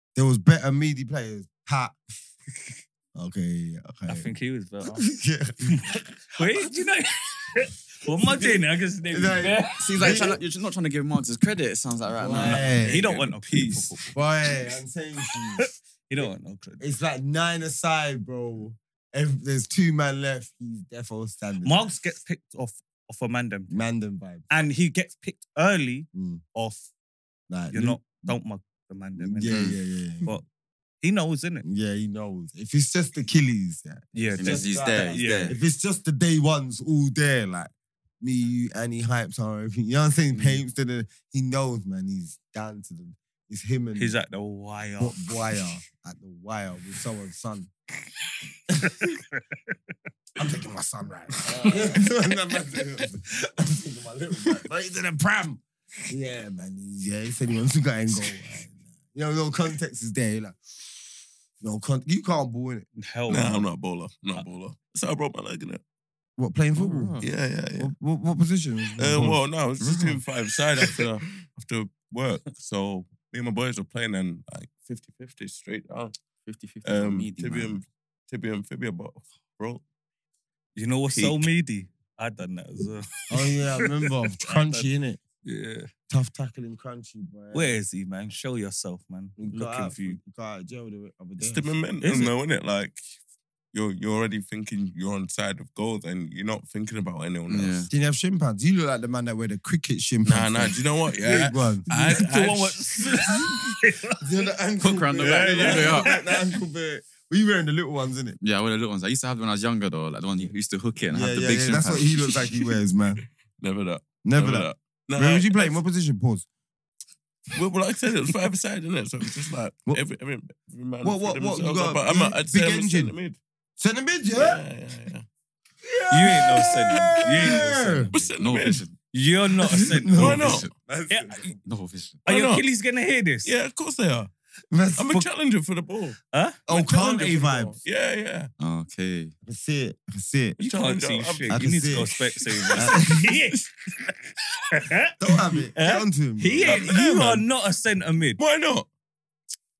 There was better meaty players. Pat. okay, okay. I think he was better. yeah. Wait, do you know? what am I doing? I guess his name is No, Bear. Seems like you're, tryna- you're not trying to give Marks his credit, it sounds like right now. Right. He don't want no Peace. peace. Boy, I'm saying to you, He don't want no credit. it's like nine aside, bro. If there's two man left, he's defo standing. Marks gets picked off off a mandem, Mandem vibe. and he gets picked early Mm. off. Like, You're not. Don't mug the mandem. Yeah, yeah, yeah. yeah. But he knows, innit? Yeah, he knows. If it's just Achilles, yeah. Yeah. He's, just he's like there, that. he's Yeah. there. if it's just the day ones all there, like me, you, and he hypes on everything. You know what I'm saying? Mm. Paints to the, he knows, man. He's down to the, it's him and He's at the wire. Wa- wire at the wire with someone's son. I'm taking my son right. now. I'm taking my little man right to the pram. Yeah, man. Yeah, he said he wants to go and go. You know, no context is there. You're like, no con- you can't ball in it. Hell oh, Nah, no. I'm not a bowler. I'm not a bowler. That's how I broke my leg in it. What playing football? Yeah, yeah, yeah. What, what, what position? Um, well, no, I was just doing five side after after work. So me and my boys were playing and like 50-50 straight down. 50 50. Um, tibium, tibium, fibia, but bro, You know what's so meaty? I done that as well. oh yeah, I remember crunchy in it. yeah, Tough tackling, crunchy. Boy. Where is he, man? Show yourself, man. We Looking out- for you. we Got out of jail the other day. it's the momentum, Is it? though, isn't it? Like you're you're already thinking you're on side of gold and you're not thinking about anyone Yeah. else. Didn't you have shin pads. You look like the man that wear the cricket shin Nah, pads. nah. Do you know what? Yeah, Big one. I, I, The one with- You're the ankle Hook round the bit. back, all the way up. The ankle bit. We wearing the little ones, innit? Yeah, I wear the little ones. I used to have them when I was younger though, like the one you used to hook it and have the big shin That's what pad. he looks like he wears, man. never that. Never that. Nah, Where would you play? him? What position? Pause. Well, well, like I said, it was five side, isn't it? So it's just like What- every every, every man. what- for what- what you themselves. got? But I'm a, I'd say Big I'm a engine? centre mid. Centre mid, yeah? Yeah, yeah, yeah. You ain't no centre. You ain't no centre. What's centre No mid? vision. You're not a centre. No. Why not? Yeah. No vision. Are Why your not? Achilles gonna hear this? Yeah, of course they are. That's I'm a fuck- challenger for the ball. Huh? I'm Oh, Kante challenger for the vibes. ball. Yeah, yeah. Okay. I can see it. I can see it. You can't Challenger, see I'm- shit. I You can need see to go it. spec Don't have it. Eh? Get onto him. He ain't. Nah, You man. are not a centre mid. Why not?